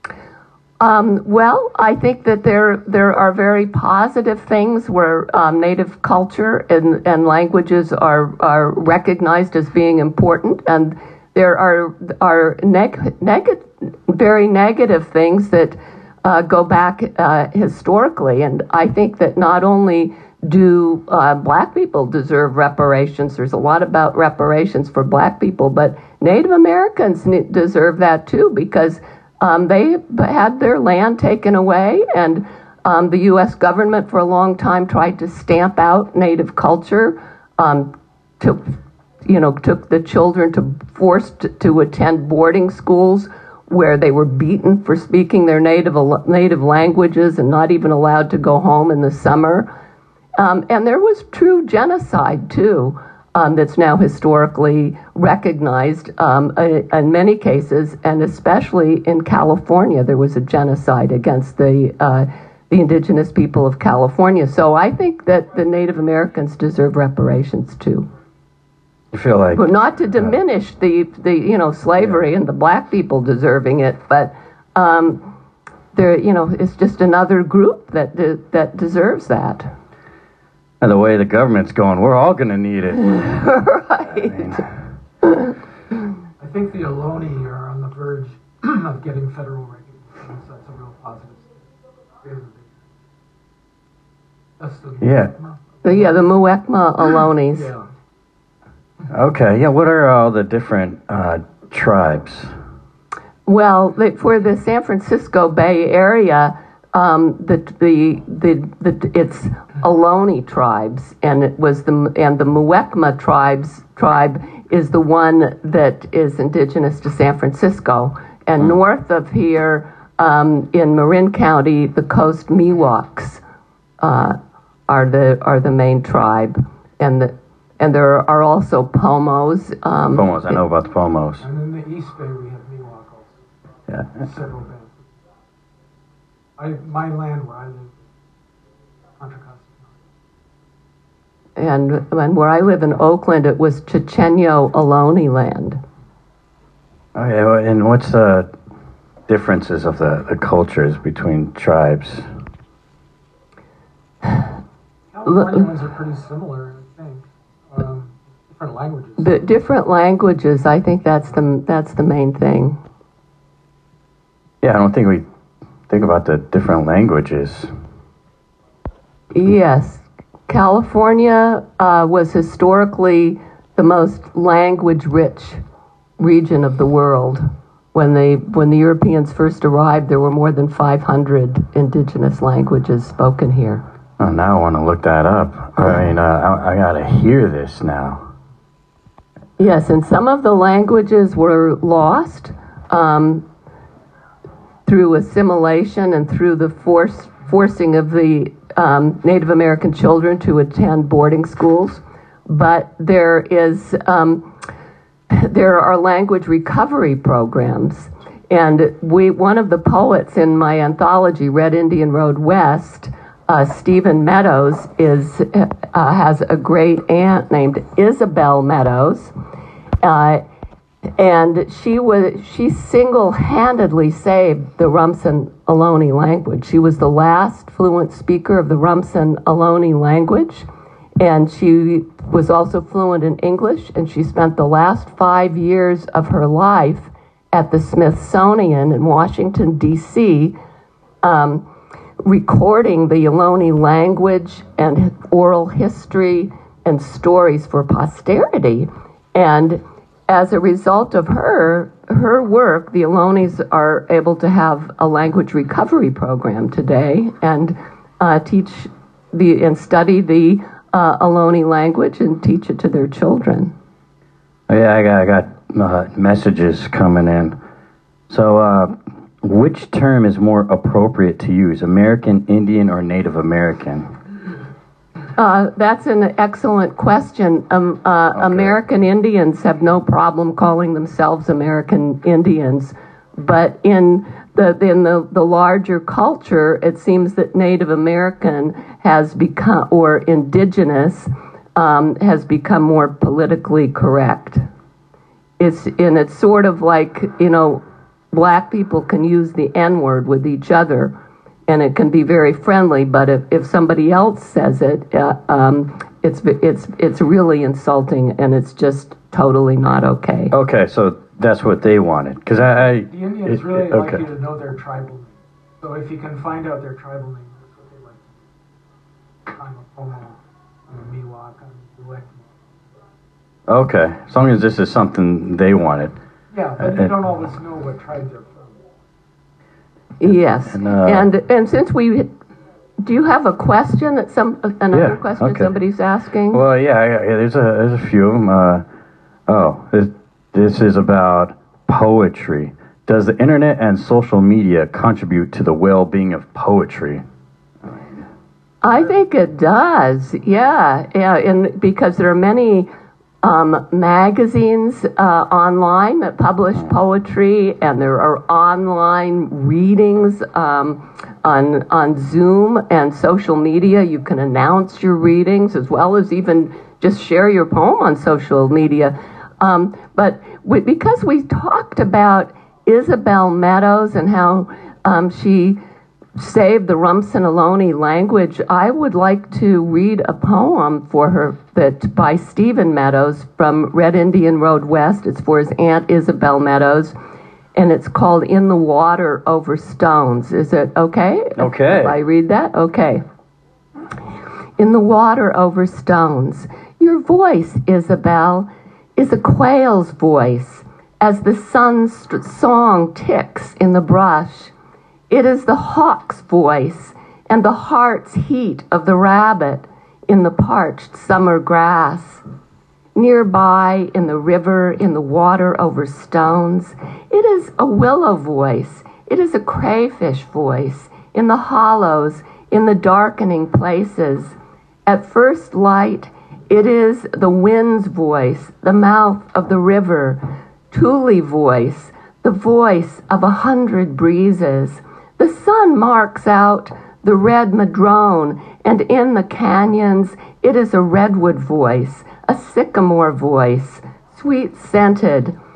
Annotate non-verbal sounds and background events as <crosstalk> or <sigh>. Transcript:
Um, well, I think that there there are very positive things where um, Native culture and, and languages are are recognized as being important, and there are are neg- neg- very negative things that uh, go back uh, historically, and I think that not only do uh, black people deserve reparations? There's a lot about reparations for black people, but Native Americans deserve that too because um, they had their land taken away, and um, the U.S. government for a long time tried to stamp out Native culture. Um, took, you know, took the children to forced to attend boarding schools where they were beaten for speaking their native native languages and not even allowed to go home in the summer. Um, and there was true genocide, too, um, that's now historically recognized um, in many cases, and especially in California, there was a genocide against the, uh, the indigenous people of California. So I think that the Native Americans deserve reparations, too. You feel like. But not to diminish uh, the, the, you know, slavery yeah. and the black people deserving it, but. Um, there, you know, it's just another group that de- that deserves that. And the way the government's going, we're all going to need it. <sighs> right. I, mean, I, think the Ohlone are on the verge <clears throat> of getting federal recognition. So that's a real positive. That's the yeah. The, yeah, the Muwekma Ohlones. yeah. Okay, yeah. What are all the different uh, tribes? Well, for the San Francisco Bay Area, um, the, the, the, the, it's Ohlone tribes, and it was the and the Muwekma tribes tribe is the one that is indigenous to San Francisco, and mm. north of here um, in Marin County, the Coast Miwoks uh, are the are the main tribe, and the and there are also Pomos. Um, Pomos, I know about the Pomos. And in the East Bay, we have Miwok also. Yeah. Several bands. I, my land where I live, Contra Costa. And, and where I live in Oakland, it was Chochenyo Ohlone land. Okay, and what's the differences of the, the cultures between tribes? Californians are pretty similar, I think. Um, different languages. The different languages, I think that's the that's the main thing. Yeah, I don't think we think about the different languages. Yes. California uh, was historically the most language rich region of the world. When, they, when the Europeans first arrived, there were more than 500 indigenous languages spoken here. Oh, now I want to look that up. I mean, uh, I, I got to hear this now. Yes, and some of the languages were lost. Um, through assimilation and through the force, forcing of the um, Native American children to attend boarding schools. But there is um, there are language recovery programs. And we, one of the poets in my anthology, Red Indian Road West, uh, Stephen Meadows, is uh, has a great aunt named Isabel Meadows, uh, and she was she single-handedly saved the Rumsen Ohlone language. She was the last fluent speaker of the Rumsen Ohlone language, and she was also fluent in English. And she spent the last five years of her life at the Smithsonian in Washington D.C. Um, recording the Ohlone language and oral history and stories for posterity. And as a result of her her work, the Ohlones are able to have a language recovery program today and uh, teach the and study the uh, Ohlone language and teach it to their children. Oh, yeah, I got, I got uh, messages coming in. So, uh, which term is more appropriate to use, American Indian or Native American? Uh, that's an excellent question. Um, uh, okay. American Indians have no problem calling themselves American Indians, but in the in the, the larger culture, it seems that Native American has become or indigenous um, has become more politically correct. It's and it's sort of like you know, black people can use the N word with each other and it can be very friendly. But if, if somebody else says it, uh, um, it's it's it's really insulting, and it's just totally not okay. Okay, so that's what they wanted, because I, I, the Indians it, really it, okay. like you to know their tribal name. So if you can find out their tribal name, that's what they like. I'm a Pomo, I'm a Miwok, I'm a Okay, as long as this is something they wanted. Yeah, but uh, you don't always know what tribe they're Yes, and, uh, and and since we, do you have a question that some another yeah, question okay. somebody's asking? Well, yeah, yeah, there's a there's a few of them. Uh, oh, this, this is about poetry. Does the internet and social media contribute to the well-being of poetry? I think it does. Yeah, yeah, and because there are many um, magazines uh, online that publish poetry, and there are online readings um, on on Zoom and social media. You can announce your readings as well as even just share your poem on social media. Um, but we, because we talked about Isabel Meadows and how um, she save the Rumsen Ohlone language, I would like to read a poem for her that by Stephen Meadows from Red Indian Road West. It's for his aunt Isabel Meadows, and it's called "In the Water Over Stones." Is it okay? Okay. If I read that, okay. In the water over stones, your voice, Isabel, is a quail's voice as the sun's song ticks in the brush it is the hawk's voice and the heart's heat of the rabbit in the parched summer grass. Nearby, in the river, in the water over stones, it is a willow voice. It is a crayfish voice in the hollows, in the darkening places. At first light, it is the wind's voice, the mouth of the river, Tule voice, the voice of a hundred breezes. The sun marks out the red madrone, and in the canyons it is a redwood voice, a sycamore voice, sweet scented.